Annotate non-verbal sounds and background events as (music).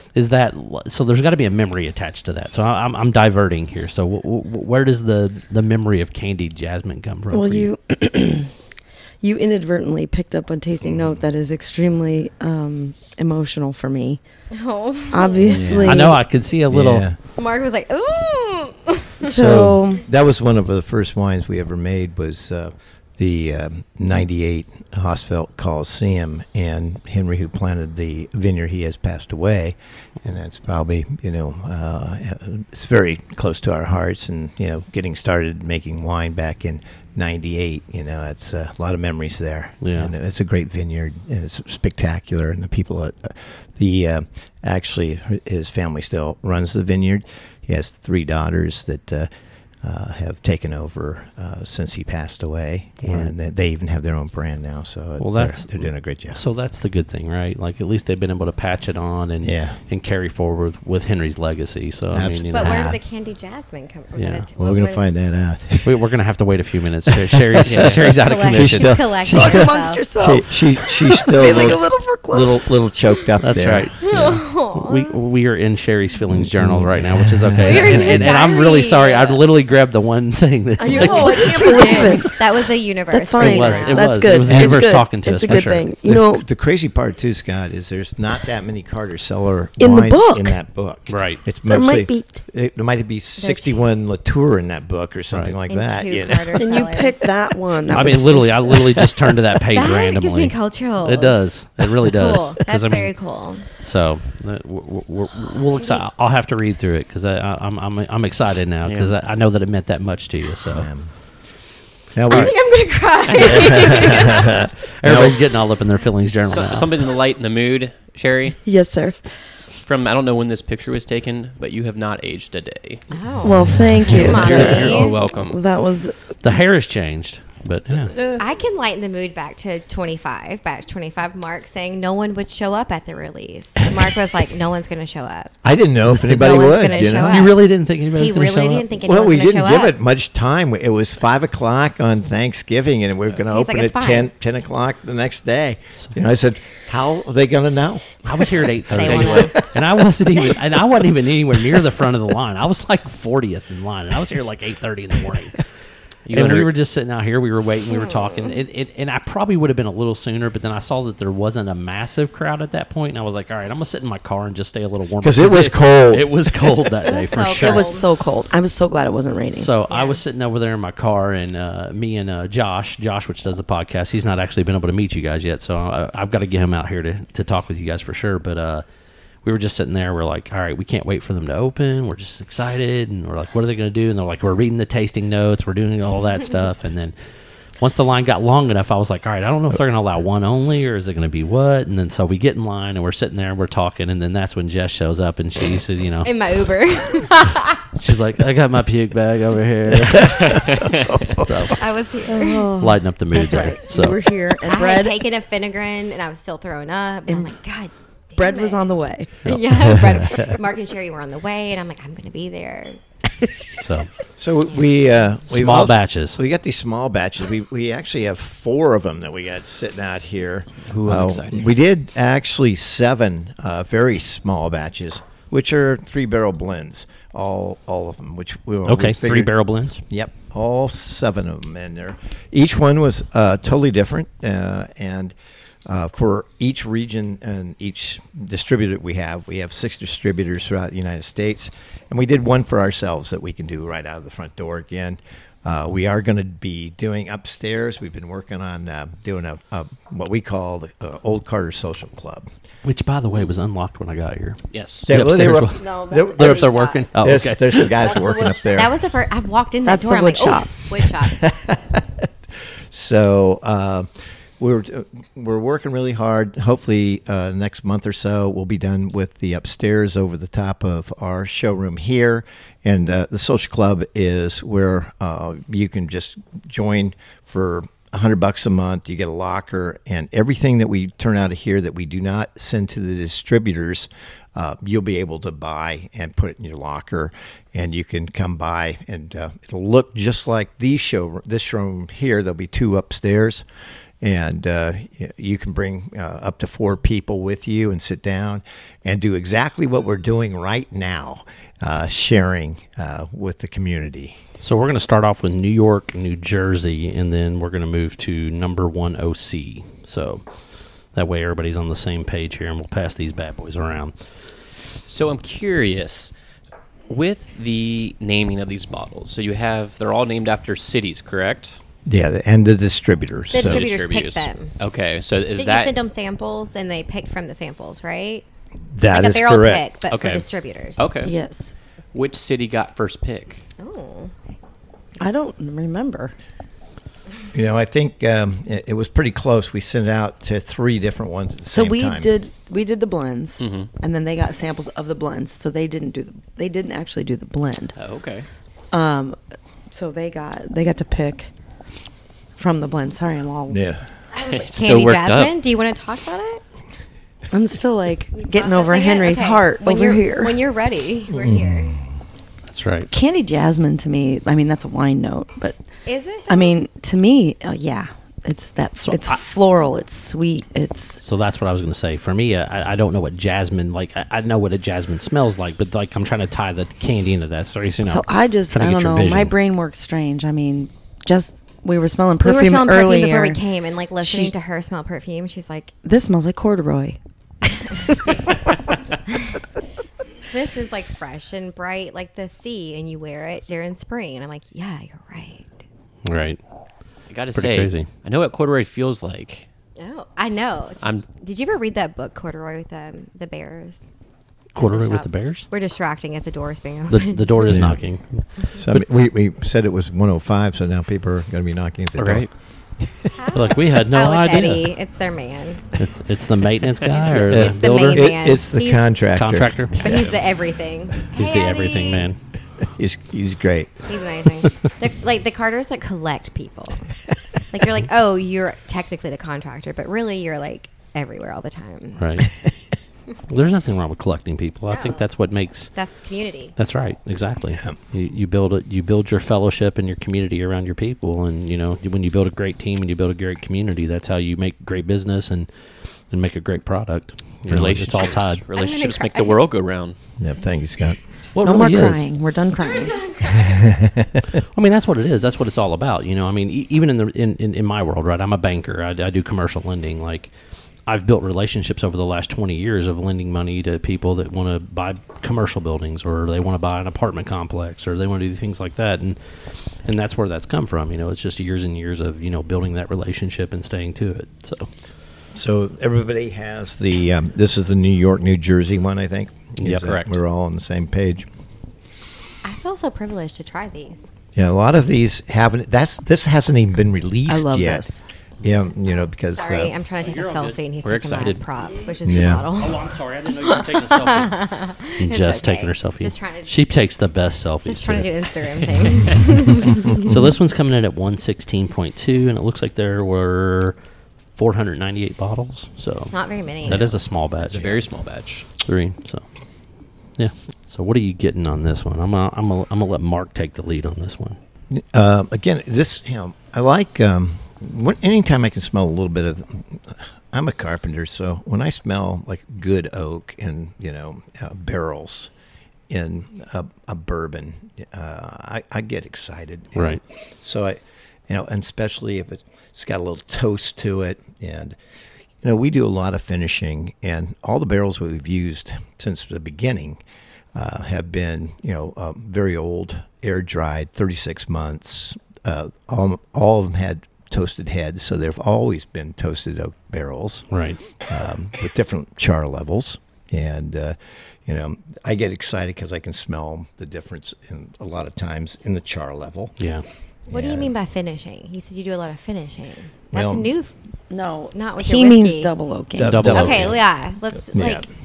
is that so? There's got to be a memory attached to that. So I- I'm, I'm diverting here. So wh- wh- where does the the memory of candied jasmine come from? Well, for you (clears throat) you inadvertently picked up a tasting note that is extremely um, emotional for me. Oh, Obviously, I know I could see a little. Yeah. (laughs) Mark was like, ooh. So that was one of the first wines we ever made was uh, the um, 98 Hosfeld Coliseum and Henry who planted the vineyard he has passed away and that's probably you know uh, it's very close to our hearts and you know getting started making wine back in 98 you know it's uh, a lot of memories there Yeah. and it's a great vineyard and it's spectacular and the people at the uh, actually his family still runs the vineyard he has three daughters that uh, uh, have taken over uh, since he passed away and they- they even have their own brand now so Well, they're- that's- they're, doing a great job So that's the good thing, right? Like at least they've been able to patch it on and Yeah. and carry forward with Henry's legacy. So I mean, Absolutely. you know, But where Ah. did the candy jasmine come from? Yeah. well, we're gonna find that out we, we're gonna have to wait a few minutes. Sher- Sherry's, Sherry's out of Collect- commission. She's still- collecting she's (laughs) (laughs) herself. amongst she, yourselves, (laughs) she, she's still a feeling little, a little foreclosed. little little choked up That's there. (laughs) right. Yeah. We we are in Sherry's feelings journal right now, which is okay. We are in and, your and- and I'm really diary. sorry. I literally grabbed the one thing that (laughs) know, I can't believe it. That was the universe. That's fine. It was- it That's was. It good. was the It's universe good. talking to it's us, a for good sure. thing. You the, know, the crazy part too, Scott, is there's not that many Carter Seller In the wines book. in that book. Right. It's There mostly might be- it, there might be 61 Latour in that book or something like And that. two you know. Carter and you sellers. picked that one. That I was- mean, literally, I literally just turned to that page That randomly. gives me cultural. It does. It really does. Cool. 'Cause, That's I mean, very cool. So uh, we're, we're, we'll exci- I'll have to read through it because I'm, I'm I'm excited now because I, I know that it meant that much to you. So Um, now I we, think I'm gonna (laughs) cry. everybody's getting all up in their feelings journal So, now. something to lighten the mood, Sherry. yes, sir. From I don't know when this picture was taken, but you have not aged a day. Oh. Well, thank you, Come on, sir. Dave. You're all welcome. That was the hair has changed, but yeah. I can lighten the mood back to 25, batch 25. Mark saying no one would show up at the release. Mark was like, no one's going to show up. I didn't know if anybody one's would. gonna You show know? up. you really didn't think anybody he was going to really show didn't up? think anyone Well, we was going to show didn't give up. it much time. It was five o'clock on Thanksgiving, and we are going to He's like, open "It's at fine." 10, 10 o'clock the next day. You know, I said, "How are they going (laughs) to know?" (laughs) I was here at eight thirty, They won't know. and I wasn't even, and I wasn't even anywhere near the front of the line. I was like fortieth in line, and I was here like eight thirty in the morning. You and we under- were just sitting out here, we were waiting, we were talking, it, it, and I probably would have been a little sooner, but then I saw that there wasn't a massive crowd at that point, and I was like, all right, I'm gonna sit in my car and just stay a little warm 'Cause it (laughs) was cold. It was cold that day was for so sure. it was so cold. I was so glad it wasn't raining. So I was sitting over there in my car, and uh, me and uh, Josh, Josh, which does the podcast, he's not actually been able to meet you guys yet, so I, I've got to get him out here to, to talk with you guys for sure. But uh, we were just sitting there, we're like, all right, we can't wait for them to open. We're just excited, and we're like, what are they going to do? And they're like, we're reading the tasting notes, we're doing all that stuff, and then. Once the line got long enough, I was like, all right, I don't know if they're going to allow one only or is it going to be what? And then so we get in line and we're sitting there and we're talking. And then that's when Jess shows up and she said, you know, in my Uber. (laughs) she's like, I got my puke bag over here. so I was here. Oh. lighten up the mood there. we were So here, and I had bread taken a finagrin and I was still throwing up. I'm like, God. damn bread was it." (laughs) on the way. Yeah, (laughs) bread. Mark and Sherry were on the way, and I'm like, I'm going to be there. so So we uh, we Small batches. We got these small batches. We we actually have four of them that we got sitting out here. Ooh, I'm Uh, excited. We did actually seven uh, very small batches, which are three barrel blends. All all of them, which we okay, we three figured- barrel blends. Yep, all seven of them in there. Each one was uh, totally different, uh, and uh, for each region and each distributor we have, we have six distributors throughout the United States, and we did one for ourselves that we can do right out of the front door again. Uh, we are going to be doing upstairs. We've been working on uh, doing a, a what we call the uh, Old Carter Social Club. Which, by the way, was unlocked when I got here. Yes. Yeah. well, they were upstairs? up- No, they're- that's They're up Every there side. working. Oh, there's, okay. there's some guys That's the working wood- up there. That was the first. I walked in that That's door. the I'm like, "Oh, wood shop. "Ooh, wood (laughs) shop. So uh, we're we're working really hard. Hopefully, uh, next month or so, we'll be done with the upstairs over the top of our showroom here. And uh, the social club is where uh, you can just join for. 100 bucks a month you get a locker and everything that we turn out of here that we do not send to the distributors uh, you'll be able to buy and put it in your locker, and you can come by and uh, it'll look just like these show this room here. There'll be two upstairs, and uh, y- you can bring uh, up to four people with you and sit down and do exactly what we're doing right now, uh, sharing uh, with the community. So we're going to start off with New York, New Jersey, and then we're going to move to number one OC. So that way everybody's on the same page here, and we'll pass these bad boys around. So I'm curious with the naming of these bottles. So you have they're all named after cities, correct? Yeah, the- and the distributors. The so, distribu- Distributors pick them. Okay. So is Did you that send them samples and they picked from the samples, right? that like is a barrel correct. pick, but Okay. for distributors. okay? Yes. Which city got first pick? Oh, I don't remember. You know, I think um, it, it was pretty close. We sent out to three different ones at the So same we time. did we did the blends, Mm-hmm. and then they got samples of the blends. So they didn't do the, they didn't actually do the blend. Oh, okay. Um, so they got they got to pick from the blend. Sorry, I'm all Yeah. Candy Jasmine, do you want to talk about it? I'm still like getting Processing over it? Henry's Okay. heart When over you're- here. When you're ready, we're Mm. here. That's right. Candy Jasmine to me, I mean that's a wine note, but Is it? I mean to me, uh, yeah, it's that So it's I- floral, it's sweet, it's So that's what I was going to say. For me, I, I don't know what jasmine like. I, I know what a jasmine smells like, but like I'm trying to tie the candy into that. So you know, so I just trying to I get don't your know, my vision. brain works strange. I mean, just we were smelling we perfume were smelling perfume earlier. before we came, and like listening She- to her smell perfume, she's like, (laughs) This smells (laughs) like corduroy. "This is like fresh and bright, like the sea, and you wear it during spring." And I'm like, "Yeah, you're right." right? I gotta pretty say, crazy. I know what corduroy feels like. Oh, I know. It's- I'm- Did you ever read that book, Corduroy with the the bears? Corduroy with Shop. the (laughs) bears. We're distracting as the door is being The, opened. (laughs) the door is Yeah. knocking. So I mean, we, we said it was 105, so now people are going to be knocking at the All door. (laughs) right. Look, we had no oh, it's idea. Eddie. It's their man, (laughs) It's, it's the maintenance (laughs) guy or Yeah. the It's the builder main It- man. it's the He's- contractor. contractor. but he's the everything. He's Hey, the everything Eddie. man. (laughs) He's, he's great. He's (laughs) amazing. They're- like the Carters, like collect people. Like you're like, oh, you're technically the contractor, but really you're like everywhere all the time. (laughs) Right. There's nothing wrong with collecting people. I think No. that's what makes. That's community. That's right. Exactly. Yeah. You, you build it. You build your fellowship and your community around your people. And you know when you build a great team and you build a great community, that's how you make great business and and make a great product. You know, It's all tied. Relationships cry. make the world go round. Yep, thank you, Scott. Well, it No more really is. crying. We're done crying. I mean, that's what it is. That's what it's all about. You know, I mean, e- even in the in, in, in my world, right? I'm a banker. I, I do commercial lending. Like, I've built relationships over the last 20 years of lending money to people that want to buy commercial buildings or they want to buy an apartment complex or they want to do things like that. And and that's where that's come from. You know, it's just years and years of you know building that relationship and staying to it. So So everybody has the, um, this is the New York, New Jersey one, I think. Yeah, Is that- correct. We're all on the same page. I feel so privileged to try these. Yeah, a lot of these haven't, that's, this hasn't even been released I love yet. this. Yeah, you know, because. Sorry, uh, I'm trying to take a you're all selfie, good. Oh, and he's We're taking excited. my prop, which is Yeah. the bottle. I'm sorry. I didn't know you were (laughs) taking a selfie. It's Jess okay. taking her selfie. Just trying to- she takes the best selfies. Just trying to too. do Instagram (laughs) things. So this one's coming in at 116.2, and it looks like there were 498 bottles. So It's not very many. that is a small It's batch, a very small batch. three. So yeah. So what are you getting on this one? I'm gonna, I'm gonna, I'm gonna let Mark take the lead on this one. Um, again, this you know, I like um, when, anytime I can smell a little bit of. I'm a carpenter, so when I smell like good oak and you know uh, barrels in a, a bourbon, uh, I, I get excited. Right. So I, you know, and especially if it, it's got a little toast to it, and you know, we do a lot of finishing, and all the barrels we've used since the beginning uh, have been, you know, um, very old, air dried, 36 months, uh, all, all of them had toasted heads, so there have always been toasted oak barrels Right. um, with different char levels. And, uh, you know, I get excited because I can smell the difference in a lot of times in the char level. Yeah. What do you Yeah. mean by finishing? He says you do a lot of finishing. That's Well, new. f- No, Not with he your means whiskey. double oaking. Dou- Double double oak. Okay, yeah. Let's Yeah. like